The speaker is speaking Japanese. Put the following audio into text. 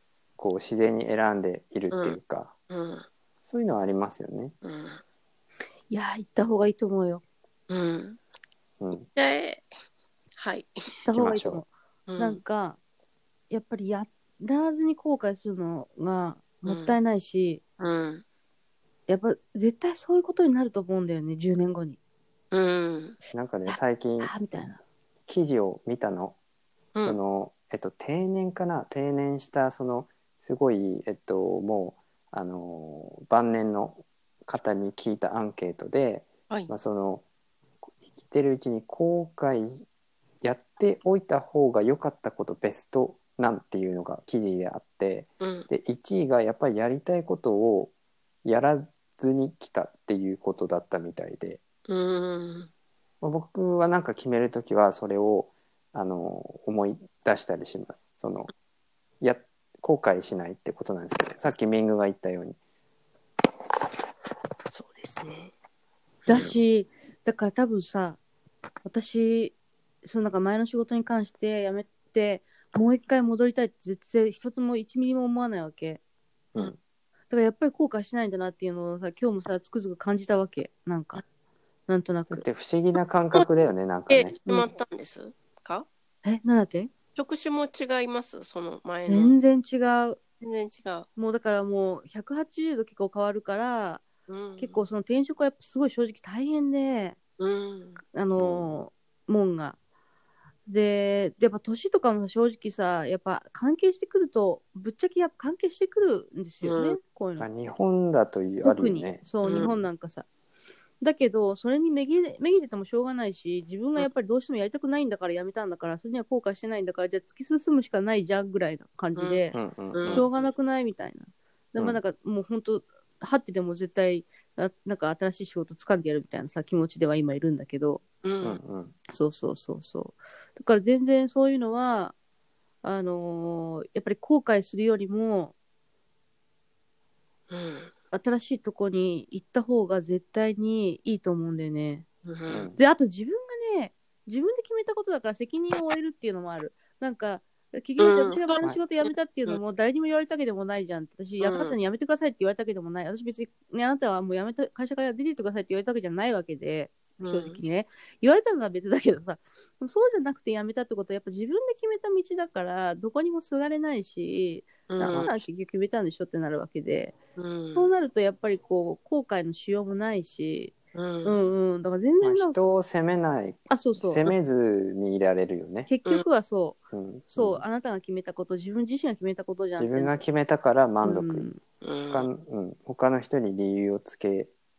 こう自然に選んでいるっていうか、うんそういうのはありますよね。うんいやー、行った方がいいと思うよ。うんうん。ではい、行った方がいいと思う。うんなんか、やっぱりやらずに後悔するのがもったいないし、うんやっぱ絶対そういうことになると思うんだよね、10年後に。うんなんかね、最近ああ、みたいな。記事を見たの。うんその、えっと、定年かな定年した、その、すごい、えっと、もう、あの、晩年の方に聞いたアンケートで、はいまあ、その生きてるうちに後悔やっておいた方が良かったことベストなんていうのが記事であってうんで1位がやっぱりやりたいことをやらずに来たっていうことだったみたいで、うんまあ、僕はなんか決める時はそれをあの思い出したりします。そのや後悔しないってことなんですよさっきミングが言ったように。そうですねだし、だから多分さ、私、そのなんか前の仕事に関して辞めて、もう一回戻りたいって絶対一つも1ミリも思わないわけ。うんだからやっぱり後悔しないんだなっていうのをさ、今日もさ、つくづく感じたわけ。なんか、なんとなく。で不思議な感覚だよねなんかでね決。まったんですかえ、なんだって職種も違いますその前の全然違う。全然違う、もうだからもう180度結構変わるから、うん、結構その転職はやっぱすごい正直大変で、うんあのー、門が。で、でやっぱ年とかも正直さ、やっぱ関係してくると、ぶっちゃけやっぱ関係してくるんですよね、うんこういうのあ。日本だというある特よに、ね。そう、うん日本なんかさ。だけど、それにめげめげててもしょうがないし、自分がやっぱりどうしてもやりたくないんだからやめたんだから、それには後悔してないんだから、じゃあ突き進むしかないじゃんぐらいの感じで、うんうんううんしょうがなくないみたいな。でうんまあなんかもう本当、はってでも絶対な、なんか新しい仕事掴んでやるみたいなさ、気持ちでは今いるんだけど、ううんんうんそうそうそうそう。だから全然そういうのは、あのーやっぱり後悔するよりも、うん新しいとこに行った方が絶対にいいと思うんだよね。ううんんで、あと自分がね、自分で決めたことだから責任を負えるっていうのもある。なんか、結う局ん私が前の仕事辞めたっていうのも誰にも言われたわけでもないじゃん。私、うん山田さんに辞めてくださいって言われたわけでもない。私別に、ね、あなたはもう辞めた、会社から出てってくださいって言われたわけじゃないわけで、うん正直ね。言われたのは別だけどさ、でもそうじゃなくて辞めたってことはやっぱ自分で決めた道だから、どこにもすがれないし、うなんんなら結局決めたんでしょってなるわけで、うんそうなるとやっぱりこう、後悔のしようもないし、うんうんうん。だから全ま然なあんか、人を責めないあ、そうそう。責めずにいられるよね。結局はそう、うんそう、あなたが決めたこと、自分自身が決めたことじゃん自分が決めたから満足、うん他のうん、他の人に理由をつけ